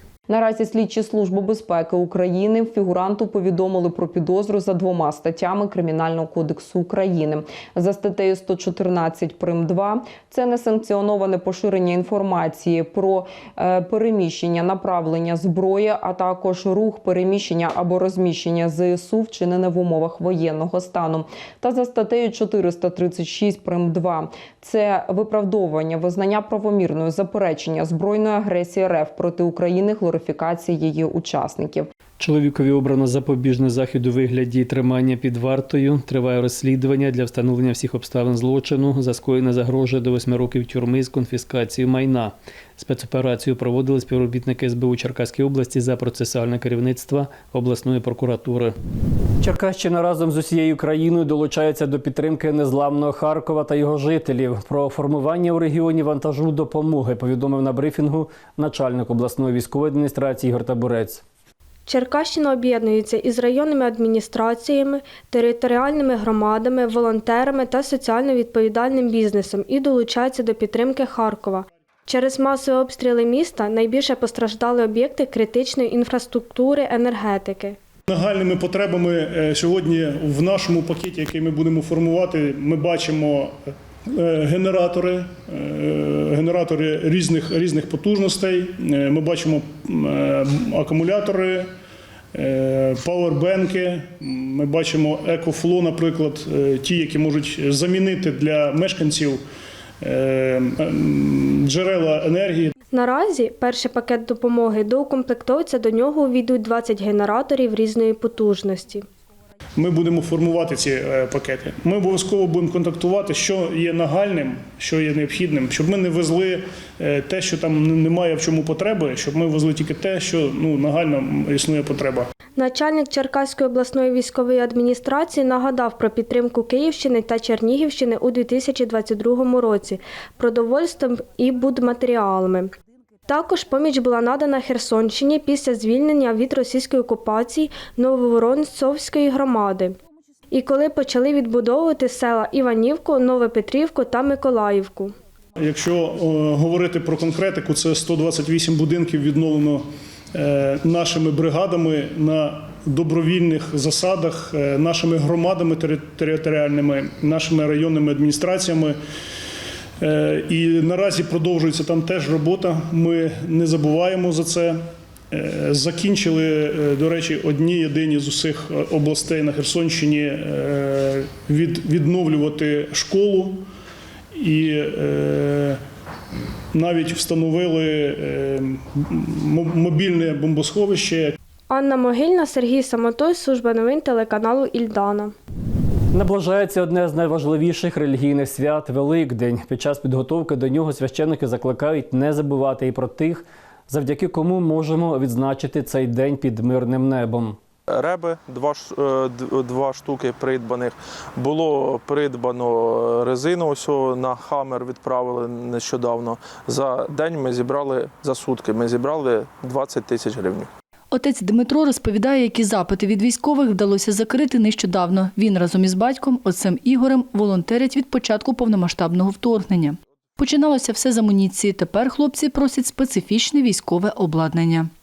Наразі слідчі служби безпеки України фігуранту повідомили про підозру за двома статтями Кримінального кодексу України. За статтею 114 прим 2 – це несанкціоноване поширення інформації про е, переміщення, направлення зброї, а також рух переміщення або розміщення ЗСУ вчинене в умовах воєнного стану. Та за статтею 436 прим 2 – це виправдовування, визнання правомірної заперечення збройної агресії РФ проти України, глорифікації її учасників. Чоловікові обрано запобіжний захід у вигляді тримання під вартою. Триває розслідування для встановлення всіх обставин злочину. За скоєне загрожує до восьми років тюрми з конфіскацією майна. Спецоперацію проводили співробітники СБУ Черкаської області за процесуальне керівництво обласної прокуратури. Черкащина разом з усією країною долучається до підтримки незламного Харкова та його жителів. Про формування у регіоні вантажу допомоги повідомив на брифінгу начальник обласної військової адміністрації Ігор Табурець. Черкащина об'єднується із районними адміністраціями, територіальними громадами, волонтерами та соціально відповідальним бізнесом і долучається до підтримки Харкова. Через масові обстріли міста найбільше постраждали об'єкти критичної інфраструктури енергетики. Нагальними потребами е, сьогодні в нашому пакеті, який ми будемо формувати, ми бачимо е, генератори, е, генератори різних, різних потужностей. Ми бачимо акумулятори, пауербенки. Ми бачимо екофло, наприклад, ті, які можуть замінити для мешканців джерела енергії. Наразі перший пакет допомоги доукомплектовується, до нього увійдуть 20 генераторів різної потужності. Ми будемо формувати ці е, пакети. Ми обов'язково будемо контактувати, що є нагальним, що є необхідним, щоб ми не везли е, те, що там немає в чому потреби, щоб ми везли тільки те, що ну нагально існує потреба. Начальник Черкаської обласної військової адміністрації нагадав про підтримку Київщини та Чернігівщини у 2022 році продовольством і будматеріалами. Також поміч була надана Херсонщині після звільнення від російської окупації Нововоронцовської громади. І коли почали відбудовувати села Іванівку, Новопетрівку та Миколаївку. Якщо е, говорити про конкретику, це 128 будинків відновлено е, нашими бригадами на добровільних засадах, е, нашими громадами територіальними, нашими районними адміністраціями. Е, І наразі продовжується там теж робота. Ми не забуваємо за це. Е, Закінчили, е, до речі, одні єдині з усіх областей на Херсонщині від, відновлювати школу і навіть встановили мобільне бомбосховище, Анна Могильна, Сергій Самотой, служба новин телеканалу Ільдана. Наближається одне з найважливіших релігійних свят Великдень. Під час підготовки до нього священники закликають не забувати і про тих, завдяки кому можемо відзначити цей день під мирним небом. Реби два, е, два штуки придбаних. Було придбано резину. Ось на Хаммер відправили нещодавно. За день ми зібрали за сутки. Ми зібрали 20 тисяч гривень. Отець Дмитро розповідає, які запити від військових вдалося закрити нещодавно. Він разом із батьком, отцем Ігорем, волонтерять від початку повномасштабного вторгнення. Починалося все з амуніції. Тепер хлопці просять специфічне військове обладнання.